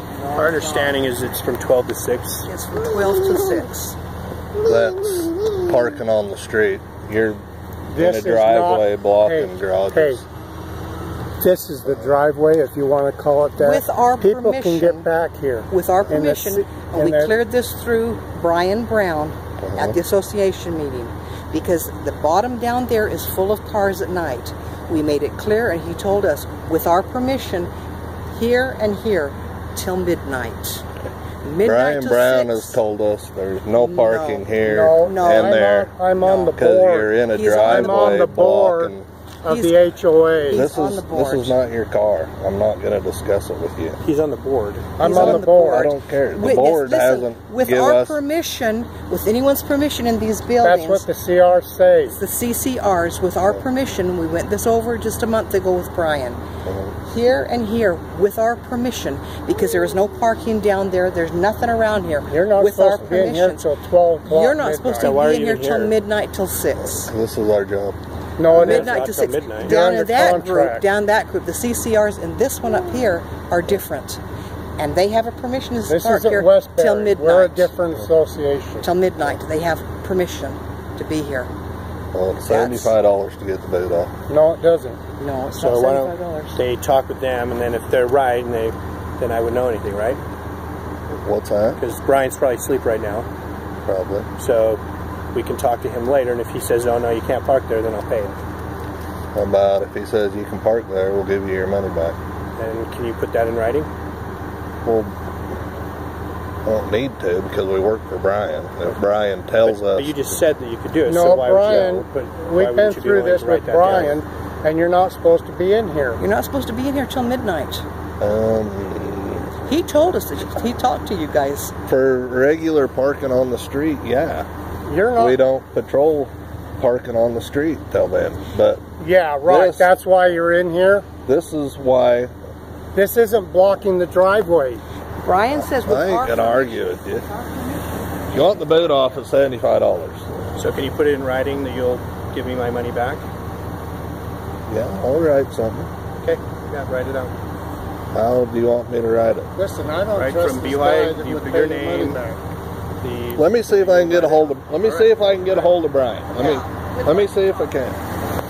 Our understanding is it's from 12 to 6. It's from 12 to 6. That's parking on the street. You're This in a driveway not- blocking hey, garages. Hey, this is the driveway, if you want to call it that. With our People can get back here. With our And the permission, ci- we cleared this through Brian Brown Uh-huh. at the association meeting because the bottom down there is full of cars at night. We made it clear, and he told us, with our permission, here and here till midnight. Midnight Brian Brown six. has told us there's no parking here No, No. and I'm there on, I'm on the because board you're in a He's driveway I'm on the board. blocking. Of He's- the HOA. he's This on is the this is not your car. I'm not going to discuss it with you. He's on the board. I'm He's on, the board. I don't care. The Wait, board listen, hasn't with our us. permission, with anyone's permission in these buildings. That's what the CR says. the CCRs, with our permission, we went this over just a month ago with Brian. Uh-huh. Here and here, with our permission, because there is no parking down there, there's nothing around here. You're not with our supposed to be in here permission. until 12 o'clock. You're not supposed to So be in you here even till midnight till six. This is our job. No, it isn't. Midnight not to six. midnight. Down in that group, down that group, the CCRs and this one up here are different, and they have a permission to This start isn't here Westbury. till We're a different association. Till midnight, they have permission to be here. Well, it's seventy-five dollars to get the boot off. No, it doesn't. No, it's So not seventy-five don't dollars. they talk with them, and then if they're right, and they, then I would know anything, right? What's that? Because Brian's probably asleep right now. Probably. So we can talk to him later, and if he says, "Oh no, you can't park there," then I'll pay him. How about if he says you can park there, we'll give you your money back. And can you put that in writing? Well, I don't need to because we work for Brian. If Brian tells But, us, but you just said that you could do it. No, so why Brian, you? But we've been you be through this with that down? Brian, and you're not supposed to be in here. You're not supposed to be in here till midnight. um, He told us that he talked to you guys. for regular parking on the street, yeah, You're not. we don't patrol parking on the street till then. But Yeah, right. This- That's why you're in here. this is why This isn't blocking the driveway. Brian says with I ain't gonna argue with you. If you want the boot off, at seventy-five dollars. So can you put it in writing that you'll give me my money back? Yeah, I'll write something. Okay, yeah, write it out. How do you want me to write it? Listen, I don't Right, trust from this BY, guy that you would put pay your the money name. back the. Let me see if I can get a hold of. Let me see if I can get a hold of Brian. Let me. Let me see if I can.